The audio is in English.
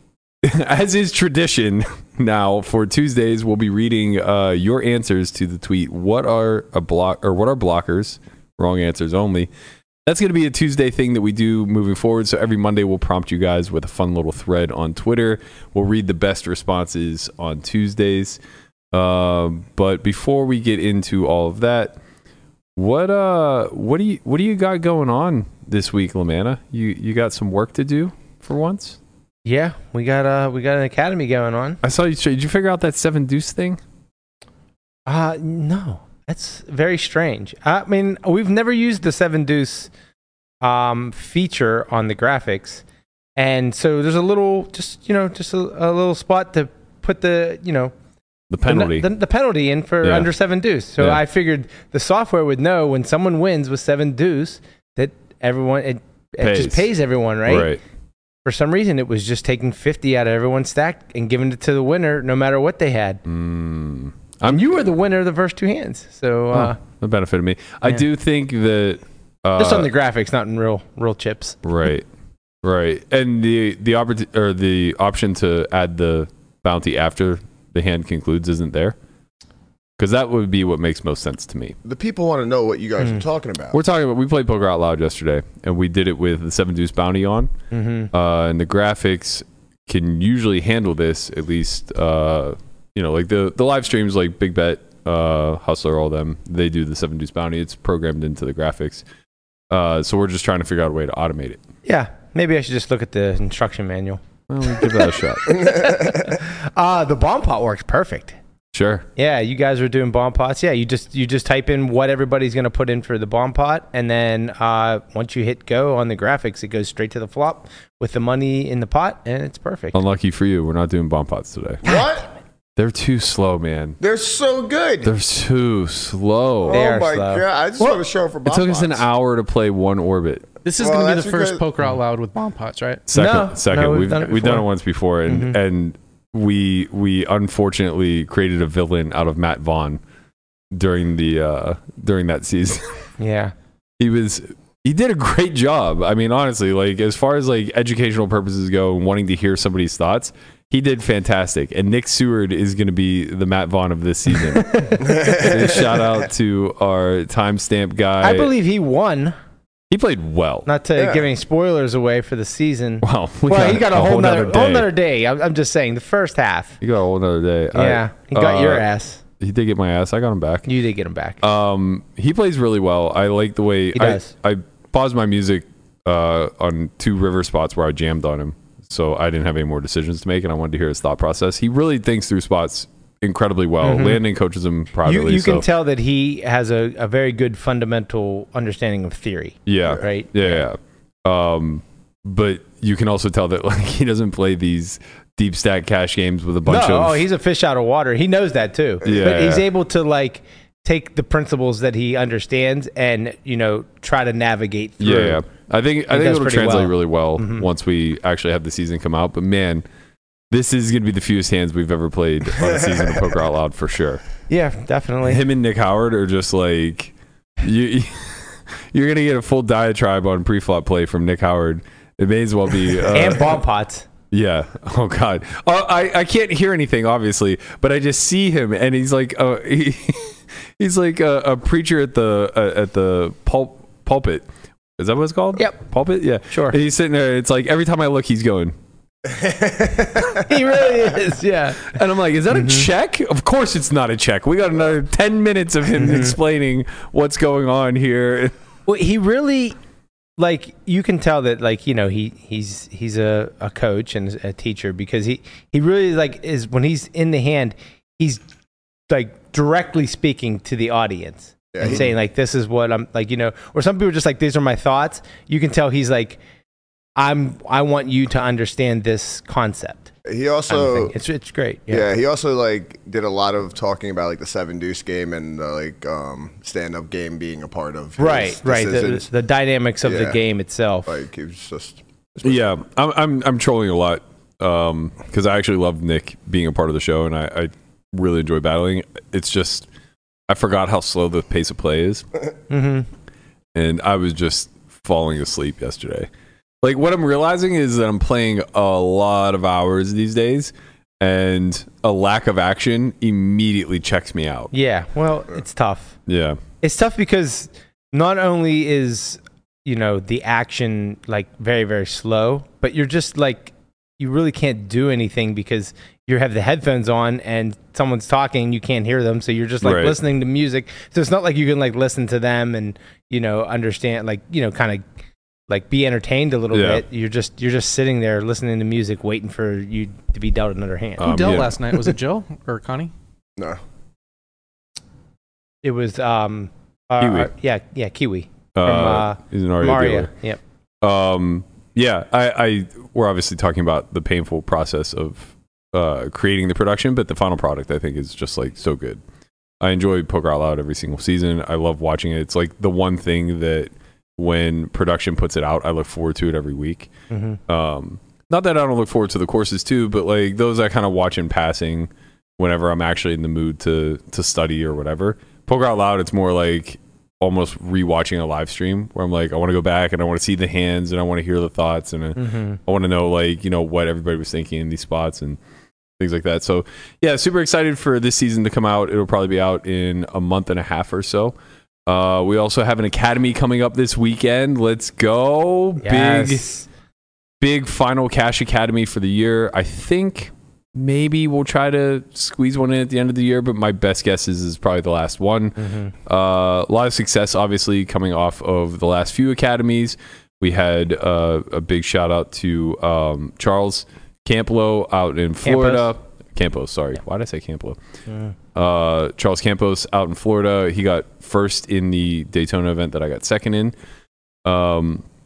as is tradition now for Tuesdays, we'll be reading uh, your answers to the tweet. What are a block or what are blockers? Wrong answers only. That's going to be a Tuesday thing that we do moving forward. So every Monday, we'll prompt you guys with a fun little thread on Twitter. We'll read the best responses on Tuesdays. Um, but before we get into all of that, what uh, what do you what do you got going on this week, Lamanna? You you got some work to do for once. Yeah, we got uh we got an academy going on. I saw you. Did you figure out that seven deuce thing? Uh no. That's very strange. I mean, we've never used the seven deuce um feature on the graphics. And so there's a little just you know, just a, a little spot to put the you know The the- penalty. the, the penalty in for Yeah. under seven deuce. So Yeah. I figured the software would know when someone wins with seven deuce that everyone it, it just Pays. pays everyone, Right. for some reason it was just taking 50 out of everyone's stack and giving it to the winner no matter what they had Mm. I'm you were the winner of the first two hands so uh, Huh. that benefited me. I yeah. do think that uh, just on the graphics not in real real chips right, right, and the the oppor- or the option to add the bounty after the hand concludes isn't there because that would be what makes most sense to me. The people want to know what you guys are Mm. talking about. Hmm. We're talking about we played poker out loud yesterday, and we did it with the seven deuce bounty on. mm-hmm. uh, and the graphics can usually handle this at least uh, you know like the the live streams like big bet uh, hustler all them they do the seven deuce bounty it's programmed into the graphics uh, so we're just trying to figure out a way to automate it yeah maybe i should just look at the instruction manual well, we give that a shot uh, the bomb pot works perfect Sure. Yeah, you guys were doing bomb pots. Yeah, you just you just type in what everybody's gonna put in for the bomb pot, and then uh, once you hit go on the graphics, it goes straight to the flop with the money in the pot, and it's perfect. Unlucky for you, we're not doing bomb pots today. What? They're too slow, man. They're so good. They're too slow. They oh are my slow. god! I just want to show for. it took us an Bob-Bots. hour to play one orbit. This is Well, going to be that's the first because- poker out loud with bomb pots, right? Second, No, second, no, we've we've done, it before. Mm-hmm. once before, and and we we unfortunately created a villain out of Matt Vaughn during the uh, during that season. Yeah, he was he did a great job. I mean, honestly, like as far as like educational purposes go and wanting to hear somebody's thoughts, he did fantastic. And Nick Seward is going to be the Matt Vaughn of this season. And shout out to our timestamp guy. I, believe he won. he played well. Not to Yeah. give any spoilers away for the season. well, we well, he got a, whole nother nother whole nother day. I'm, I'm just saying the first half. He got a whole nother day. All yeah, right. he got your Uh, ass. He did get my ass. I got him back. You did get him back. Um, he plays really well. I like the way He I, does. I paused my music uh, on two river spots where I jammed on him, so I didn't have any more decisions to make, and I wanted to hear his thought process. He really thinks through spots incredibly well. Landon coaches him you privately. Mm-hmm. you can so- tell that he has a, a very good fundamental understanding of theory. Yeah. Right? Yeah. yeah. Um, but you can also tell that like he doesn't play these deep stack cash games with a bunch no, of. oh, he's a fish out of water. He knows that too. Yeah, but he's yeah. able to like take the principles that he understands and you know try to navigate through. Yeah, yeah. I think I He think does it'll pretty translate well. Mm-hmm. really well once we actually have the season come out. But man, this is gonna be the fewest hands we've ever played on a season of Poker Out Loud for sure. Yeah, definitely. Him and Nick Howard are just like you. You're gonna get a full diatribe on pre-flop play from Nick Howard. It may as well be uh, and bomb pots. yeah. Oh God. Uh, I I can't hear anything obviously, but I just see him, and he's like uh, he, he's like a, a preacher at the uh, at the pulp pulpit. Is that what it's called? Yep. Pulpit. Yeah. Sure. And he's sitting there. It's like every time I look, he's going, he really is. Yeah. and I'm like, is that a Mm-hmm. check? Of course, it's not a check. We got another ten minutes of Mm-hmm. him explaining what's going on here. Well, he really like you can tell that like you know he he's he's a, a coach and a teacher because he he really like is when he's in the hand he's like directly speaking to the audience and he- saying like this is what I'm like you know or some people are just like these are my thoughts you can tell he's like I'm I want you to understand this concept He kind of also thing. it's it's great Oh. Yeah. he also like did a lot of talking about like the seven deuce game and the like um stand up game being a part of his right right the, decisions. the dynamics of the Yeah. game itself like it was just Yeah, I'm I'm I'm trolling a lot because I actually love Nick being a part of the show, and I, I really enjoy battling. It's just I forgot how slow the pace of play is, hmm and I was just falling asleep yesterday. Like what I'm realizing is that I'm playing a lot of hours these days, and a lack of action immediately checks me out. yeah well it's tough Yeah, it's tough because not only is you know the action like very very slow but you're just like you really can't do anything because you have the headphones on and someone's talking you can't hear them so you're just like Right. listening to music so it's not like you can like listen to them and you know understand like you know kind of like be entertained a little Yeah. bit you're just you're just sitting there listening to music waiting for you to be dealt another hand Um, Who dealt yeah. last night? Was it Jill or Connie? no. it was um uh, Kiwi. yeah yeah kiwi uh, uh, he's an E already mario yep um yeah I, I we're obviously talking about the painful process of uh creating the production but the final product i think is just like so good i enjoy poker out loud every single season i love watching it it's like the one thing that when production puts it out i look forward to it every week Mhm. um not that i don't look forward to the courses too but like those i kind of watch in passing whenever i'm actually in the mood to to study or whatever poker out loud it's more like almost rewatching a live stream where i'm like i want to go back and i want to see the hands and i want to hear the thoughts and uh, Mm-hmm. i want to know like you know what everybody was thinking in these spots and things like that so yeah super excited for this season to come out it'll probably be out in a month and a half or so uh, we also have an academy coming up this weekend let's go big Yes. big final cash academy for the year. I think maybe we'll try to squeeze one in at the end of the year, but my best guess is is probably the last one. Mm-hmm. Uh, a lot of success, obviously, coming off of the last few academies. We had uh, a big shout out to um, Charles Camplo out in Florida. Campos, sorry. Why did I say Camplo? Uh, Charles Campos out in Florida, he got first in the Daytona event that I got second in. Um,